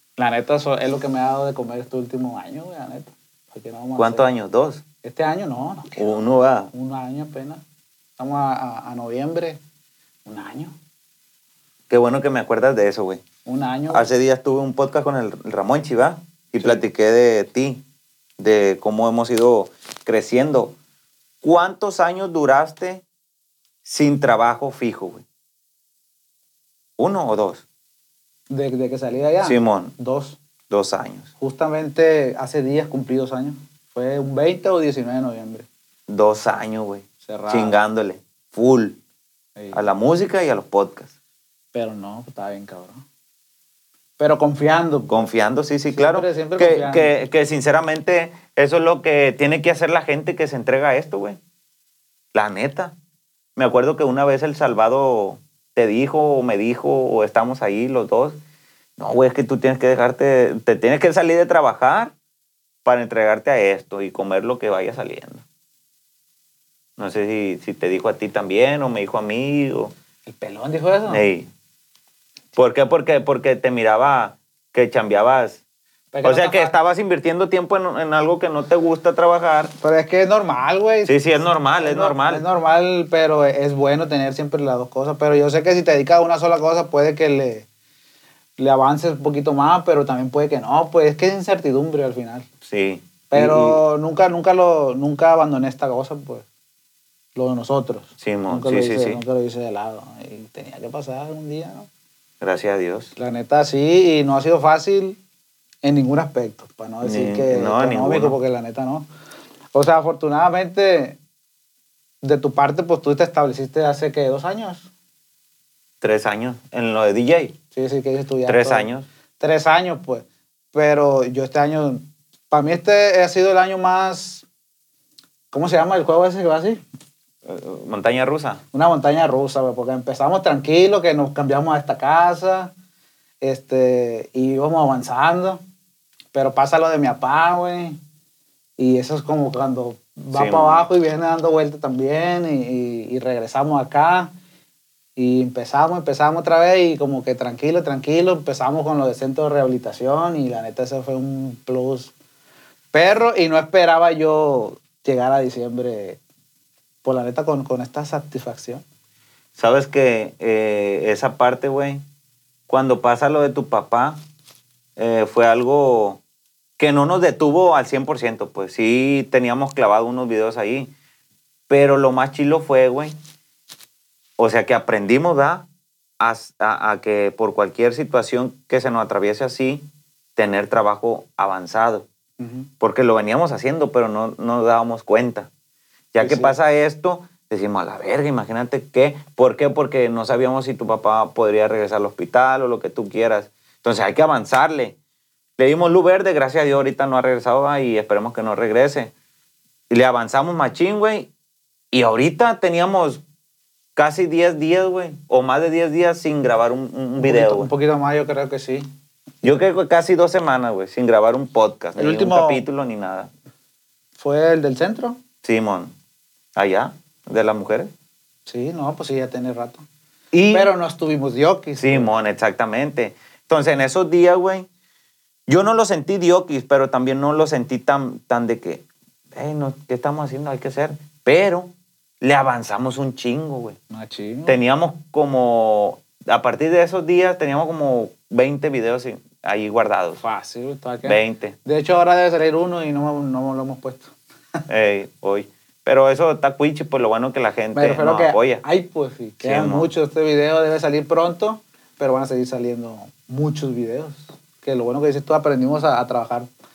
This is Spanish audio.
La neta, eso es lo que me ha dado de comer este último año, güey, la neta. ¿Para qué no vamos a ¿Cuántos hacer? años? ¿Dos? Este año no, no queda. Uno va. Un año apenas. Estamos a, a- a noviembre. Un año. Qué bueno que me acuerdas de eso, güey. Un año. güey. Hace días tuve un podcast con el Ramón Chivá y platiqué de ti, de cómo hemos ido creciendo. ¿Cuántos años duraste sin trabajo fijo, güey? ¿Uno o dos? De, de que salí de allá. Simón, Dos. dos años. Justamente hace días cumplí dos años. Fue un 20 o 19 de noviembre. Dos años, güey. Cerrado. Chingándole. Full. Sí. A la música y a los podcasts. Pero no, pues, estaba bien cabrón. Pero confiando. pues. Confiando, sí, sí, Siempre, claro. siempre que, confiando. que, que sinceramente eso es lo que tiene que hacer la gente que se entrega a esto, güey. La neta. Me acuerdo que una vez El Salvado te dijo o me dijo o estamos ahí los dos. No, güey, es que tú tienes que dejarte, te tienes que salir de trabajar para entregarte a esto y comer lo que vaya saliendo. No sé si, si te dijo a ti también o me dijo a mí o... El pelón dijo eso. Ey. ¿Por qué? Porque, porque te miraba que chambeabas. Pero O no sea, está que fácil. estabas invirtiendo tiempo en, en algo que no te gusta trabajar. Pero es que es normal, güey. Sí, sí, es normal, es no- Es normal. normal, pero es bueno tener siempre las dos cosas. Pero yo sé que si te dedicas a una sola cosa, puede que le, le avances un poquito más, pero también puede que no. Pues es que es incertidumbre al final. Sí. Pero nunca, nunca, lo, nunca abandoné esta cosa, pues. Lo de nosotros. Sí, mo, nunca sí, lo sí, hice, sí. Nunca lo hice de lado. Y tenía que pasar un día, ¿no? Y gracias a Dios. La neta, sí, y no ha sido fácil en ningún aspecto, para no decir Ni- que no, económico, ninguno. porque la neta no. O sea, afortunadamente, de tu parte, pues tú te estableciste hace que dos años. Tres años en lo de DJ. Sí, sí, que dices tú ya Tres todo. años. Tres años, pues. Pero yo este año, para mí este ha sido el año más, ¿cómo se llama el juego ese que va así? Eh, Montaña rusa. una montaña rusa, güey, porque empezamos tranquilos, que nos cambiamos a esta casa, este, y íbamos avanzando, pero pasa lo de mi papá, güey, y eso es como cuando va Sí, para man. abajo y viene dando vueltas también, y, y- y regresamos acá, y empezamos, empezamos otra vez, y como que tranquilo, tranquilo, empezamos con lo de centro de rehabilitación, y la neta ese fue un plus perro, y no esperaba yo llegar a diciembre, por la neta, con, con esta satisfacción. Sabes que eh, esa parte, güey, cuando pasa lo de tu papá, eh, fue algo que no nos detuvo al 100%, pues sí teníamos clavado unos videos ahí, pero lo más chilo fue, güey, o sea que aprendimos, ¿verdad? A, a- a que por cualquier situación que se nos atraviese así, tener trabajo avanzado, porque lo veníamos haciendo, pero no no nos dábamos cuenta. Ya Sí, que sí. pasa esto, decimos, a la verga, imagínate qué. ¿Por qué? Porque no sabíamos si tu papá podría regresar al hospital o lo que tú quieras. Entonces hay que avanzarle. Le dimos luz verde, gracias a Dios ahorita no ha regresado va, y esperemos que no regrese. Y le avanzamos machín, güey. Y ahorita teníamos casi 10 días, güey, o más de 10 días sin grabar un, un video, Un güey. poquito más, yo creo que sí. Yo creo que casi dos semanas, güey, sin grabar un podcast, El ni último- un capítulo, ni nada. ¿Fue el del centro? Simón, allá, de las mujeres. Sí, no, pues sí, ya tiene rato. Y Pero no estuvimos diokis. Simón, exactamente. Entonces, en esos días, güey, yo no lo sentí diokis, pero también no lo sentí tan, tan de que, hey, no, ¿qué estamos haciendo? Hay que hacer. Pero le avanzamos un chingo, güey. Machín. Teníamos como, a partir de esos días, teníamos como 20 videos en- ahí guardados. Fácil, está acá. 20, De hecho, ahora debe salir uno y no, no lo hemos puesto. eh, hoy. Pero eso está cuichi, pues lo bueno que la Me gente refiero nos que apoya. hay, pues sí, quedan mo. muchos. Este video debe salir pronto, pero van a seguir saliendo muchos videos. Que lo bueno que dices tú, aprendimos a, a trabajar